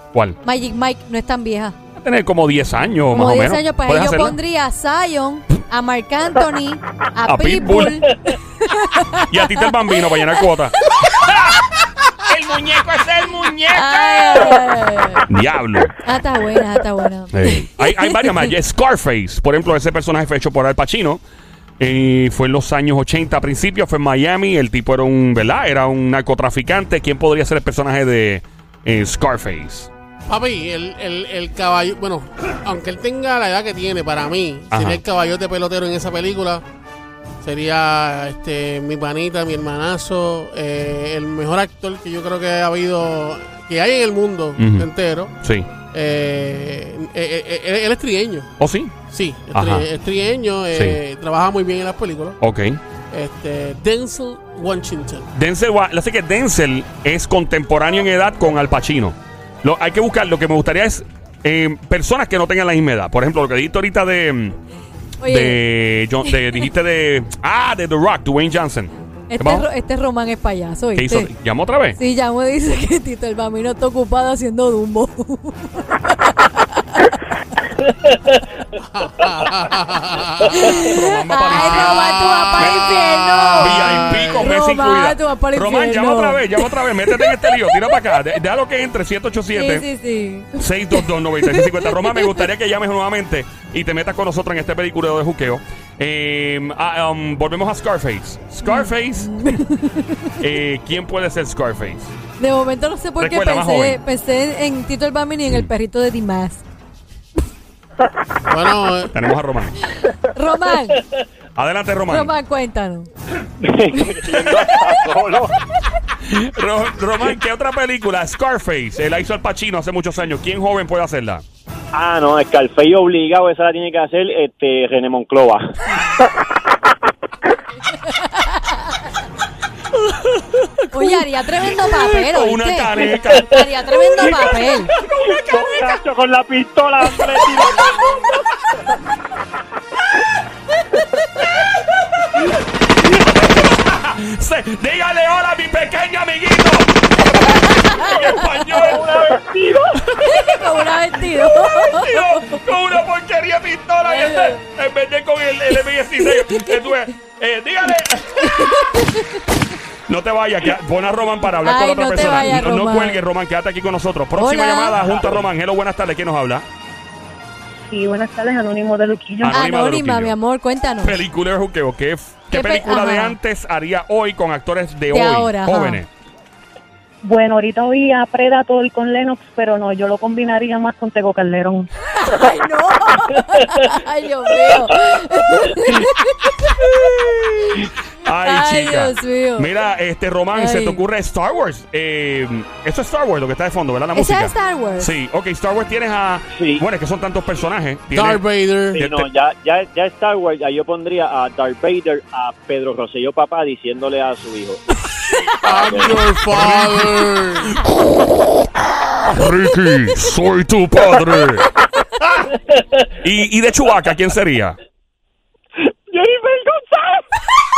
¿Cuál? Magic Mike no es tan vieja. Va a tener como 10 años, pues Como más o 10 menos. años para ¿Puedes ahí, yo hacerla? pondría a Zion, a Marc Anthony, a, A Pitbull. Pitbull. Y a ti el bambino para llenar cuota. ¡El muñeco es el muñeco! Ay, ay, ay, ay. ¡Diablo! Ah, está buena, ah, está buena. Sí. hay, hay varias más. Y Scarface, por ejemplo, ese personaje fue hecho por Al Pacino. eh, fue en los años 80 a principio, fue en Miami. El tipo era un, ¿verdad? Era un narcotraficante. ¿Quién podría ser el personaje de eh, Scarface? Papi, el, el, el caballo. Bueno, aunque él tenga la edad que tiene, para mí, Ajá. sería el caballote pelotero en esa película. Sería este mi panita, mi hermanazo, eh, el mejor actor que yo creo que ha habido que hay en el mundo Ujú. entero. Sí. Eh, eh, eh, él, él es trigueño, ¿O ¿Oh, sí? sí, es, Ajá. tri- es trigueño, eh, trabaja muy bien en las películas. Ok. Este, Denzel Washington. Denzel, Wa- lo sé que Denzel es contemporáneo en edad con Al Pacino. Lo, hay que buscar, lo que me gustaría es eh, personas que no tengan la misma edad. Por ejemplo, lo que dijiste ahorita de. mm, Oye, de, John- de- dijiste de. Ah, de The Rock, Dwayne Johnson. ¿Qué este, pasó? Ro- este Román es payaso, ¿Qué hizo? ¿oíste? ¿Llamó otra vez? Sí, ya me dice que Tito el Bambino está ocupado haciendo Dumbo. Román va para el Ah, Ay, Román, tú vas para el infierno. VIP con Messi Román, incluida. tú vas para el Román, llama infierno. otra vez, llama otra vez. Métete en este lío, tira para acá. De- Déjalo que entre, 787. Sí, sí, sí. 622-9650. Roma, me gustaría que llames nuevamente y te metas con nosotros en este película de juqueo. Eh, ah, um, volvemos a Scarface. Scarface. eh, ¿Quién puede ser Scarface? De momento no sé por qué Recuerda, más pensé, joven. pensé en Tito el Bambino y en el perrito de Dimas. Bueno, eh, Tenemos a Román. Román, Adelante, Román. Román, cuéntanos. Solo. Ro- Román, ¿qué otra película? Scarface. Él la hizo al Pacino hace muchos años. ¿Quién joven puede hacerla? Ah, no, Scarface obligado, esa la tiene que hacer este René Monclova. Oye, haría tremendo papel, Con una ¿oíste? caneca. Haría tremendo papel. Cacho con la pistola, hombre, tira. Se- Dígale hola a mi pequeño amiguito. en español. Con una vestido. Tío, con una porquería pistola y ese, en vez de con el, el M16, que tú es, eh, dígale. No te vayas, que, pon a Roman para hablar con Ay, otra no te persona. vayas, no, no Román. cuelgues, Roman, quédate aquí con nosotros. Próxima Hola. llamada junto a Roman. Hello, buenas tardes, ¿quién nos habla? Sí, buenas tardes, Anónimo de Luquillo. Ah. Anónima de Anónima, Luquillo. mi amor, cuéntanos. Película de juqueo. ¿Qué, f- qué ¿Qué pe- película de ajá. antes haría hoy con actores de, De hoy, ahora, ajá. jóvenes? Bueno, ahorita oí a Predator con Lennox, pero no, yo lo combinaría más con Tego Calderón. Ay, no. Ay, Dios mío. Ay, Ay, chica. Dios mío. Mira, este Román, ¿se Ay. te ocurre Star Wars? Eh, eso es Star Wars, lo que está de fondo, ¿verdad? La ¿Esa música. es Star Wars? Sí, ok, Star Wars tienes a. Sí. Bueno, es que son tantos personajes. Tienes- Darth Vader. Sí, no, ya, ya, ya Star Wars, ya yo pondría a Darth Vader, a Pedro Rosselló papá, diciéndole a su hijo. I'm your father. Ricky, soy tu padre. y, y de Chewbacca, ¿quién sería? Jennifer